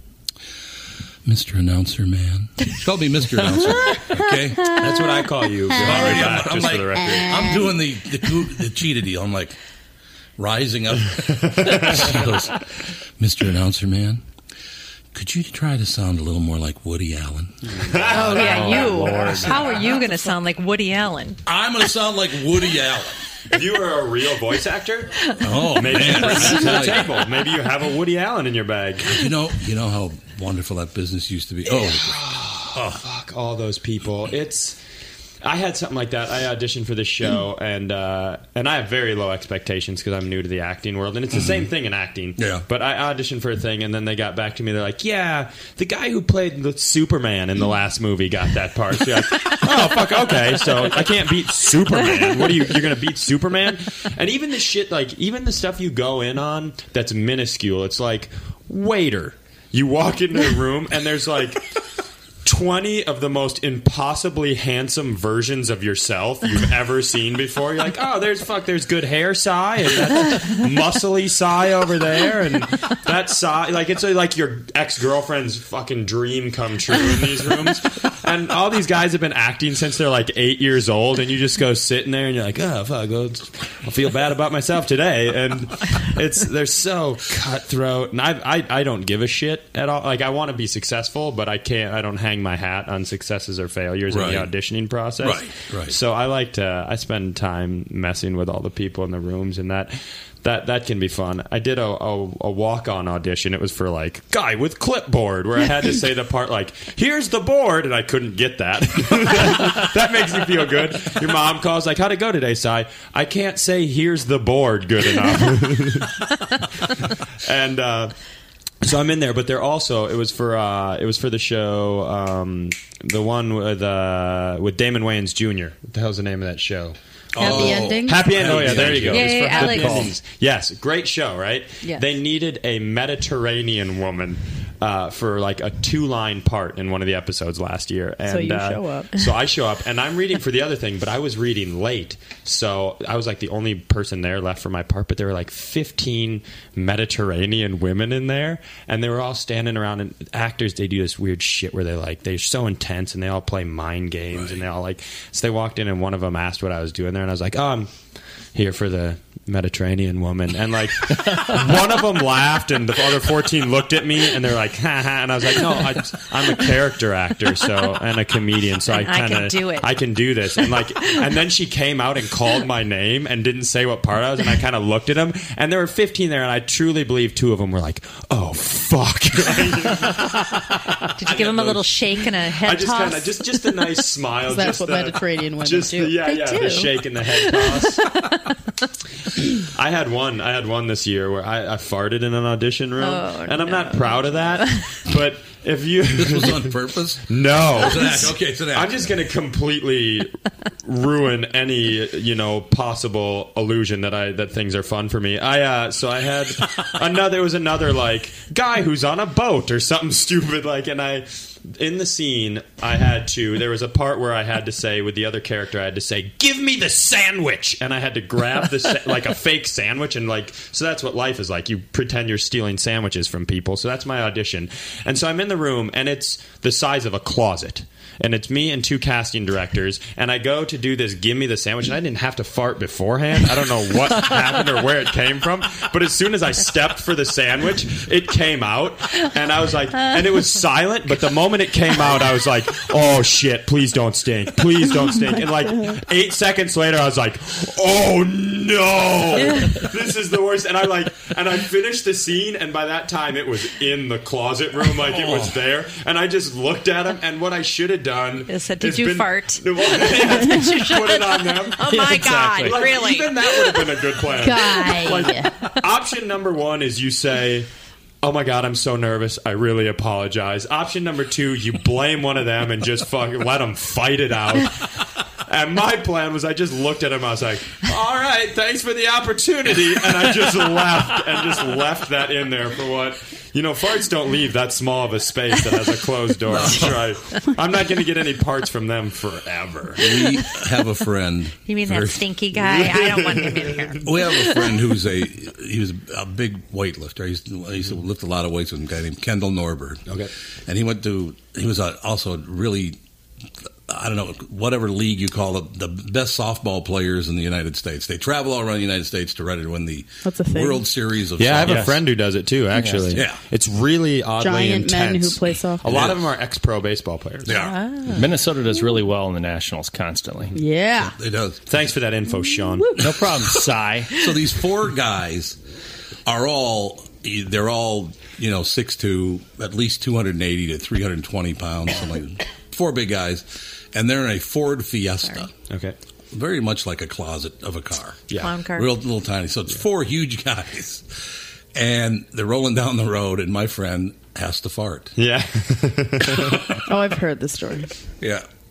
Mr. Announcer Man. She called me Mr. Announcer. Okay? That's what I call you. Already Already, I'm, back, I'm just like, for the record. I'm doing the, the, coo- the cheetah deal. I'm like rising up. she goes, Mr. Announcer Man, could you try to sound a little more like Woody Allen? Oh, yeah, you. How are you going to sound like Woody Allen? I'm going to sound like Woody Allen. If you were a real voice actor, Oh, maybe you man. bring that to the Tell you. table. Maybe you have a Woody Allen in your bag. You know, you know how wonderful that business used to be. Oh, Fuck all those people. It's. I had something like that. I auditioned for this show, and uh, and I have very low expectations because I'm new to the acting world, and it's the same thing in acting. Yeah. But I auditioned for a thing, and then they got back to me. They're like, "Yeah, the guy who played the Superman in the last movie got that part." So you're like, oh fuck, okay. So I can't beat Superman. What are you? You're gonna beat Superman? And even the shit, like even the stuff you go in on that's minuscule. It's like waiter. You walk into a room, and there's like 20 of the most impossibly handsome versions of yourself you've ever seen before. You're like, oh, there's fuck, there's good hair sigh, and that's muscly sigh over there, and that sigh, like it's like your ex girlfriend's fucking dream come true in these rooms. And all these guys have been acting since they're like eight years old, and you just go sitting there and you're like, oh, fuck, well, I feel bad about myself today. And it's, they're so cutthroat. And I, I, I don't give a shit at all. Like, I want to be successful, but I can't, I don't hang my hat on successes or failures in Right. the auditioning process. Right, right. So I like to, I spend time messing with all the people in the rooms and that. That, that can be fun. I did a, a, a walk on audition. It was for like guy with clipboard, where I had to say the part like "Here's the board," and I couldn't get that. that makes me feel good. Your mom calls like, "How'd it go today, Si?" I can't say "Here's the board" good enough. and uh, so I'm in there, but they're also it was for uh, it was for the show um, the one with uh, with Damon Wayans Jr. What the hell's the name of that show? Happy Oh. ending. Happy End. Oh yeah, there you go. Yeah, It's yeah, for yeah, Happy Alex. Endings. Yes, great show, right? Yes. They needed a Mediterranean woman. Uh, for like a two-line part in one of the episodes last year, and you uh, show up. so I show up, and I'm reading for the other thing, but I was reading late, so I was like the only person there left for my part. But there were like 15 Mediterranean women in there, and they were all standing around. And actors, they do this weird shit where they like they're so intense, and they all play mind games, and they all like. So they walked in, and one of them asked what I was doing there, and I was like, "Oh, I'm here for the." Mediterranean woman and like one of them laughed and the other 14 looked at me and they're like ha ha and I was like no I, I'm a character actor so and a comedian so I I can kind of do it. I can do this. And like, and then she came out and called my name and didn't say what part I was. And I kind of looked at them, and there were 15 there, and I truly believe two of them were like, "Oh fuck." Did you give him a little shake and a head I just toss? kind of just just a nice smile. Is that just what the- Mediterranean women just do? The, yeah, They yeah, do. the shake and the head toss. I had one. I had one this year where I, I farted in an audition room, Oh, and I'm not proud of that. But if you This was on purpose. no, It's an act. Okay, it's an act. I'm just going to completely ruin any you know possible illusion that I that things are fun for me. I uh, so I had another. It was another like guy who's on a boat or something stupid like, and I in the scene I had to. There was a part where I had to say with the other character, I had to say, "Give me the sandwich," and I had to grab the sa- like a fake sandwich and like so that's what life is like. You pretend you're stealing sandwiches from people. So that's my audition, and so I'm in the room and it's the size of a closet and it's me and two casting directors and i go to do this give me the sandwich and i didn't have to fart beforehand i don't know what happened or where it came from but as soon as i stepped for the sandwich it came out and i was like and it was silent but the moment it came out i was like oh shit please don't stink please don't stink and like eight seconds later i was like oh no this is the worst and i like and i finished the scene and by that time it was in the closet room like it Oh. was there and i just looked at him and what i should have done I said, has "Did you fart?" Well, yeah, put it on them. oh my exactly. God! Like, Really? Even that would have been a good plan. Guy. Like, option number one is you say, Oh my God, I'm so nervous. I really apologize. Option number two, you blame one of them and just fucking let them fight it out. And my plan was I just looked at him. I was like, all right, thanks for the opportunity. And I just left and just left that in there for what? You know, farts don't leave that small of a space that has a closed door. I'm sure I, I'm not going to get any parts from them forever. We have a friend. You mean very- that stinky guy? I don't want him in here. We have a friend who's a he was a big weightlifter. He used, to, he used to lift a lot of weights with a guy named Kendall Norbert. Okay. and he went to he was a, also a really I don't know whatever league you call it the best softball players in the United States. They travel all around the United States to try to win the That's a thing. World Series of Yeah, I have softball. a friend who does it too. Actually, Yeah. it's really oddly Giant intense. men who play softball. A lot Yeah. of them are ex-pro baseball players. They are. Minnesota does really well in the Nationals constantly. Yeah. It does. Thanks for that info, Sean. No problem, Sigh. So these four guys are all they're all you know six to at least two hundred and eighty to three hundred and twenty pounds, something like four big guys, and they're in a Ford Fiesta, Okay. very much like a closet of a car, Yeah. Clown car. real little tiny. So it's four huge guys, and they're rolling down the road, and my friend has to fart. Yeah. Oh, I've heard this story. Yeah.